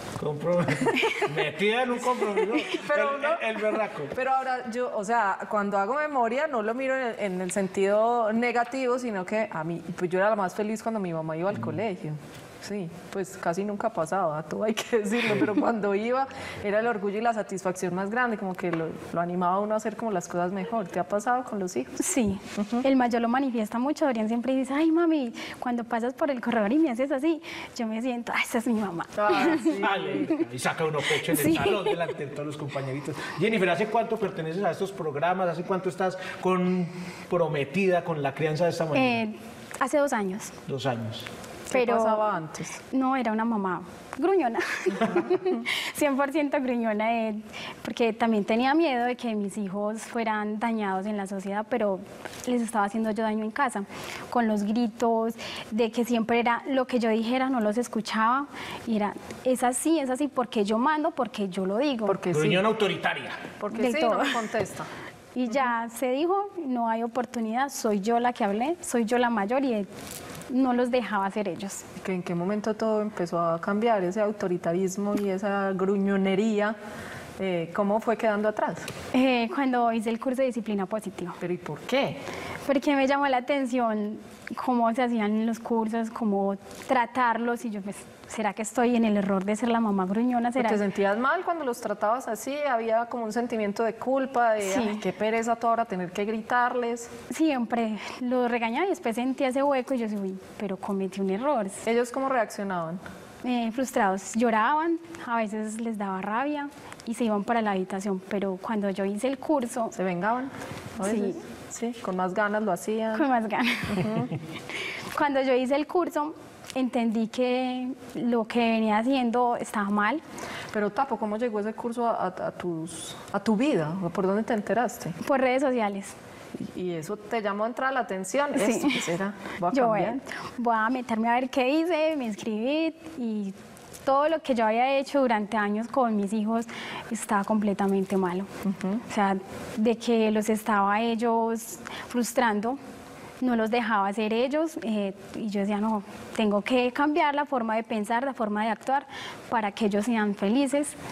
Compro- Metida en un compromiso. Pero el, no- el- el berraco. Pero ahora yo, o sea, cuando hago memoria no lo miro en el, en el sentido negativo, sino que a mí, pues yo era la más feliz cuando mi mamá iba al colegio. Sí, pues casi nunca pasaba, todo hay que decirlo, pero cuando iba era el orgullo y la satisfacción más grande, como que lo, lo animaba a uno a hacer como las cosas mejor. ¿Te ha pasado con los hijos? Sí, el mayor lo manifiesta mucho. Dorian siempre dice, ay mami, cuando pasas por el corredor y me haces así, yo me siento, ay, esa es mi mamá. Ah, sí. Dale, y saca uno pecho en el Sí. salón delante de todos los compañeritos. Jennifer, ¿hace cuánto perteneces a estos programas? ¿Hace cuánto estás comprometida con la crianza de esta manera? Eh, hace dos años, Dos años. ¿Qué pero pasaba antes? no era una mamá gruñona, 100% gruñona, eh, porque también tenía miedo de que mis hijos fueran dañados en la sociedad, pero les estaba haciendo yo daño en casa, con los gritos, de que siempre era lo que yo dijera, no los escuchaba, y era, es así, es así, porque yo mando, porque yo lo digo. Porque sí, Gruñón autoritaria. porque del sí, no todo. me contesta. Y ya se dijo, no hay oportunidad, soy yo la que hablé, soy yo la mayor y no los dejaba hacer ellos. en qué momento todo empezó a cambiar, ese autoritarismo y esa gruñonería, eh, ¿cómo fue quedando atrás? Eh, cuando hice el curso de disciplina positiva. Pero ¿y por qué? Porque me llamó la atención cómo se hacían los cursos, cómo tratarlos y yo pues, ¿será que estoy en el error de ser la mamá gruñona? ¿Será? ¿Te sentías mal cuando los tratabas así? ¿Había como un sentimiento de culpa, de Sí. "Ay, qué pereza toda hora tener que gritarles? Siempre los regañaba y después sentía ese hueco y yo decía, uy, pero cometí un error. ¿Ellos cómo reaccionaban? Eh, frustrados, lloraban, a veces les daba rabia y se iban para la habitación, pero cuando yo hice el curso, ¿Se vengaban? a Sí. veces? Sí, con más ganas lo hacían. con más ganas. Cuando yo hice el curso, entendí que lo que venía haciendo estaba mal. Pero Tapo, ¿cómo llegó ese curso a, a- a tus, a tu vida? ¿O ¿Por dónde te enteraste? por redes sociales. Y eso te llamó a entrar la atención. Sí. Esto, ¿qué será? Voy a Yo voy, cambiar. voy a meterme a ver qué hice, me inscribí y todo lo que yo había hecho durante años con mis hijos estaba completamente malo. O sea, de que los estaba ellos frustrando, no los dejaba hacer ellos eh, y yo decía, no, tengo que cambiar la forma de pensar, la forma de actuar para que ellos sean felices